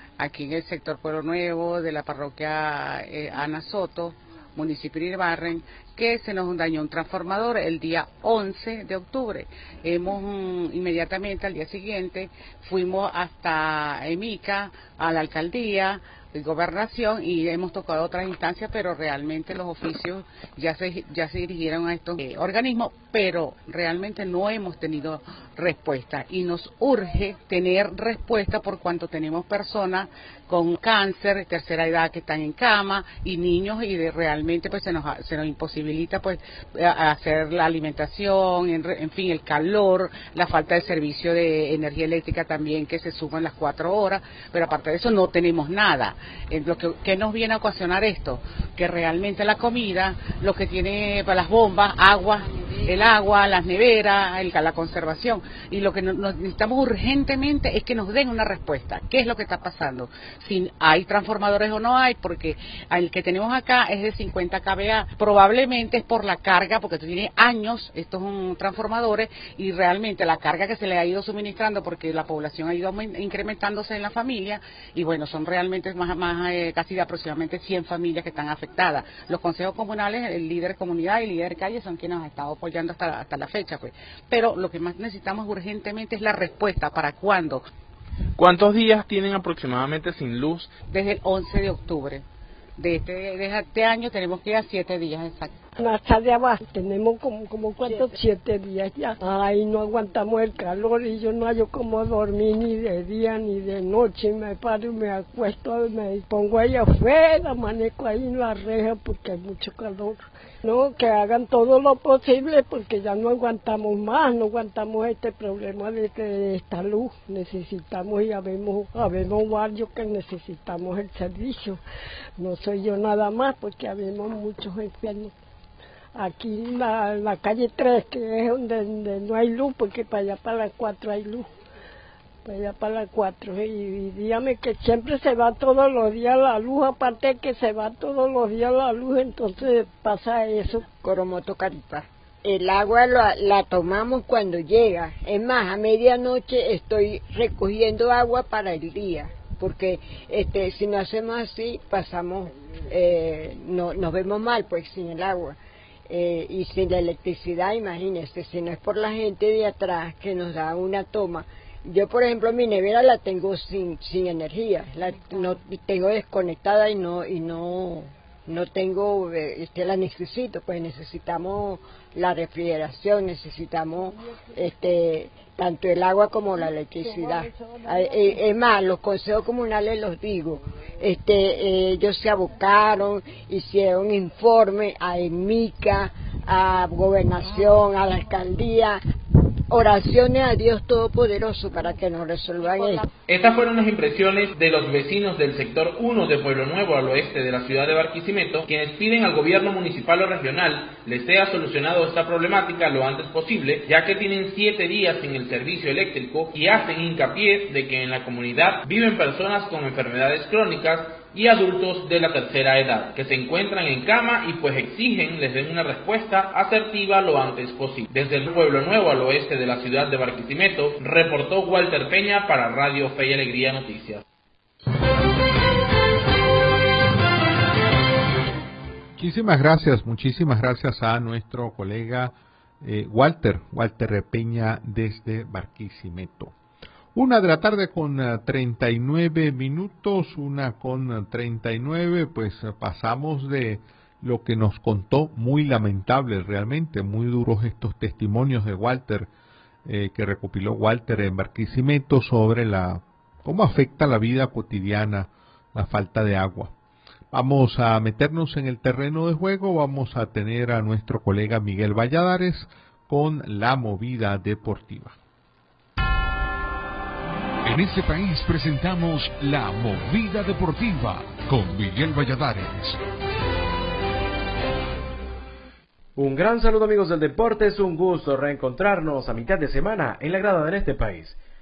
aquí en el sector Pueblo Nuevo de la parroquia eh, Ana Soto, municipio de Irbarren, que se nos dañó un transformador el día 11 de octubre. Hemos mm, inmediatamente al día siguiente fuimos hasta Emica, a la alcaldía, gobernación y hemos tocado otras instancias, pero realmente los oficios ya se, ya se dirigieron a estos eh, organismos, pero realmente no hemos tenido respuesta y nos urge tener respuesta por cuanto tenemos personas con cáncer, tercera edad que están en cama y niños y de, realmente pues se nos, se nos imposibilita pues hacer la alimentación, en, fin, el calor, la falta de servicio de energía eléctrica también que se suman las cuatro horas, pero aparte de eso no tenemos nada. Lo que, ¿Qué nos viene a ocasionar esto? Que realmente la comida, lo que tiene para las bombas, agua, el agua, las neveras, el, la conservación, y lo que necesitamos urgentemente es que nos den una respuesta. ¿Qué es lo que está pasando? si hay transformadores o no hay, porque el que tenemos acá es de 50 kVA. Probablemente es por la carga, porque tiene años estos son transformadores y realmente la carga que se le ha ido suministrando, porque la población ha ido incrementándose en la familia y bueno, son realmente más, más eh, casi de aproximadamente 100 familias que están afectadas. Los consejos comunales, el líder de comunidad y el líder de calle son quienes han estado apoyando hasta, hasta la fecha, pues. Pero lo que más necesitamos urgentemente es la respuesta para cuándo ¿Cuántos días tienen aproximadamente sin luz? Desde el 11 de octubre. De este, de este año tenemos que ir a siete días exactos. En de abajo tenemos como, como cuántos, siete. días ya. Ay, no aguantamos el calor y yo no hallo como dormir ni de día ni de noche. Me paro, me acuesto, me pongo ahí afuera, manejo ahí en la reja porque hay mucho calor. No, que hagan todo lo posible porque ya no aguantamos más, no aguantamos este problema de, esta luz. Necesitamos y habemos, habemos varios que necesitamos el servicio. No soy yo nada más porque habemos muchos enfermos. Aquí en la, calle 3, que es donde, no hay luz, porque para allá para las 4 hay luz para allá para las 4 y, dígame que siempre se va todos los días la luz, aparte que se va todos los días la luz, entonces pasa eso. Coromoto Carita. El agua la, la, tomamos cuando llega. Es más, a medianoche estoy recogiendo agua para el día, porque este, si no hacemos así, pasamos, eh, no, nos vemos mal pues sin el agua. Eh, y sin la electricidad, imagínese, si no es por la gente de atrás que nos da una toma, yo, por ejemplo, mi nevera la tengo sin, sin energía, la no, tengo desconectada y no y no no tengo, eh, este, la necesito, pues necesitamos la refrigeración, necesitamos este tanto el agua como la electricidad. Eh, es más, los consejos comunales los digo, este, ellos se abocaron, hicieron informe a EMICA, a Gobernación, a la Alcaldía, oraciones a Dios Todopoderoso para que nos resuelvan esto. Estas fueron las impresiones de los vecinos del sector 1 de Pueblo Nuevo al oeste de la ciudad de Barquisimeto, quienes piden al gobierno municipal o regional les sea solucionado esta problemática lo antes posible, ya que tienen siete días sin el servicio eléctrico y hacen hincapié de que en la comunidad viven personas con enfermedades crónicas y adultos de la tercera edad, que se encuentran en cama y pues exigen les den una respuesta asertiva lo antes posible. Desde el Pueblo Nuevo al oeste de la ciudad de Barquisimeto, reportó Walter Peña para Radio Fe y Alegría Noticias. Muchísimas gracias, muchísimas gracias a nuestro colega eh, Walter, Walter Peña desde Barquisimeto. Una de la tarde con 39 eh, minutos, una con 39, pues eh, pasamos de lo que nos contó, muy lamentable realmente, muy duros estos testimonios de Walter, eh, que recopiló Walter en Barquisimeto sobre la cómo afecta la vida cotidiana la falta de agua. Vamos a meternos en el terreno de juego, vamos a tener a nuestro colega Miguel Valladares con la movida deportiva. En este país presentamos La Movida Deportiva con Miguel Valladares. Un gran saludo amigos del deporte, es un gusto reencontrarnos a mitad de semana en la grada de este país.